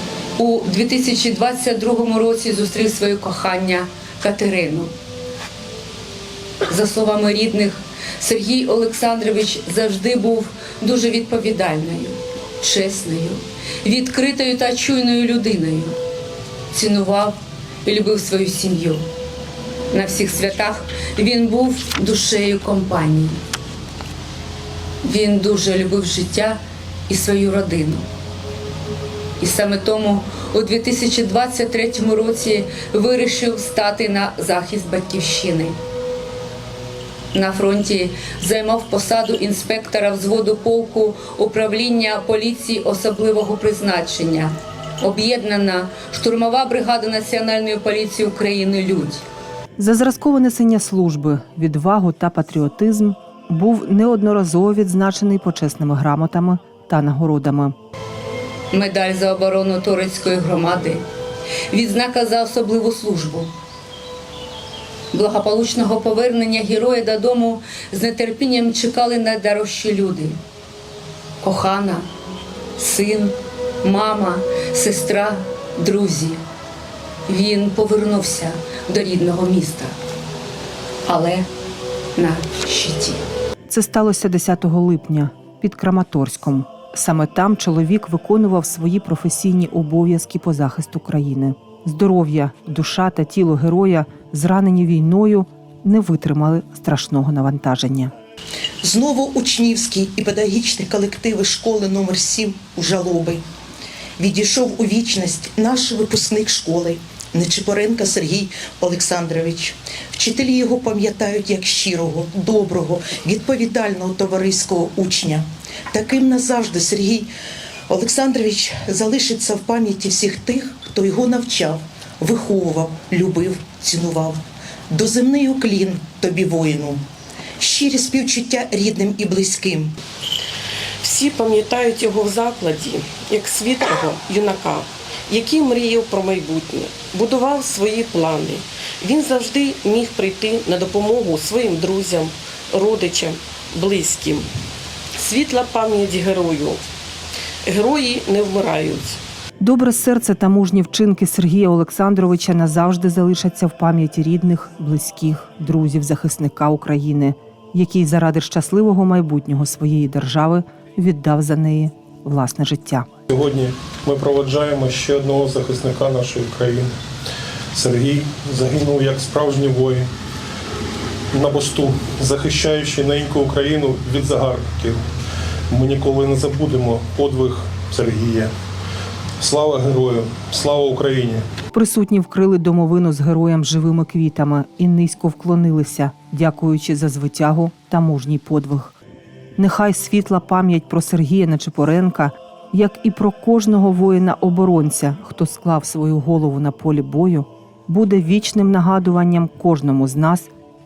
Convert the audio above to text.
У 2022 році зустрів своє кохання Катерину. За словами рідних, Сергій Олександрович завжди був дуже відповідальною, чесною, відкритою та чуйною людиною. Цінував і любив свою сім'ю. На всіх святах він був душею компанії. Він дуже любив життя і свою родину. І саме тому у 2023 році вирішив стати на захист батьківщини. На фронті займав посаду інспектора взводу полку управління поліції особливого призначення. Об'єднана штурмова бригада Національної поліції України Людь. За зразкове несення служби, відвагу та патріотизм був неодноразово відзначений почесними грамотами та нагородами. медаль за оборону Торецької громади, відзнака за особливу службу. Благополучного повернення героя додому з нетерпінням чекали найдорожчі люди: кохана, син, мама, сестра, друзі. Він повернувся до рідного міста, але на щиті. Це сталося 10 липня під Краматорськом. Саме там чоловік виконував свої професійні обов'язки по захисту країни. Здоров'я, душа та тіло героя, зранені війною, не витримали страшного навантаження. Знову учнівський і педагогічні колективи школи номер 7 у Жалоби. Відійшов у вічність наш випускник школи Нечипоренко Сергій Олександрович. Вчителі його пам'ятають як щирого, доброго, відповідального товариського учня. Таким назавжди Сергій Олександрович залишиться в пам'яті всіх тих, хто його навчав, виховував, любив, цінував. Доземний уклін тобі воїну, щирі співчуття рідним і близьким. Всі пам'ятають його в закладі як світлого юнака, який мріяв про майбутнє, будував свої плани. Він завжди міг прийти на допомогу своїм друзям, родичам, близьким. Світла пам'ять герою. Герої не вмирають. Добре серце та мужні вчинки Сергія Олександровича назавжди залишаться в пам'яті рідних, близьких, друзів, захисника України, який заради щасливого майбутнього своєї держави віддав за неї власне життя. Сьогодні ми проводжаємо ще одного захисника нашої країни. Сергій загинув як справжній воїн на посту, захищаючи неньку Україну від загарбників. Ми ніколи не забудемо подвиг Сергія. Слава герою! Слава Україні! Присутні вкрили домовину з героєм живими квітами і низько вклонилися, дякуючи за звитягу та мужній подвиг. Нехай світла пам'ять про Сергія Нечипоренка, як і про кожного воїна-оборонця, хто склав свою голову на полі бою, буде вічним нагадуванням кожному з нас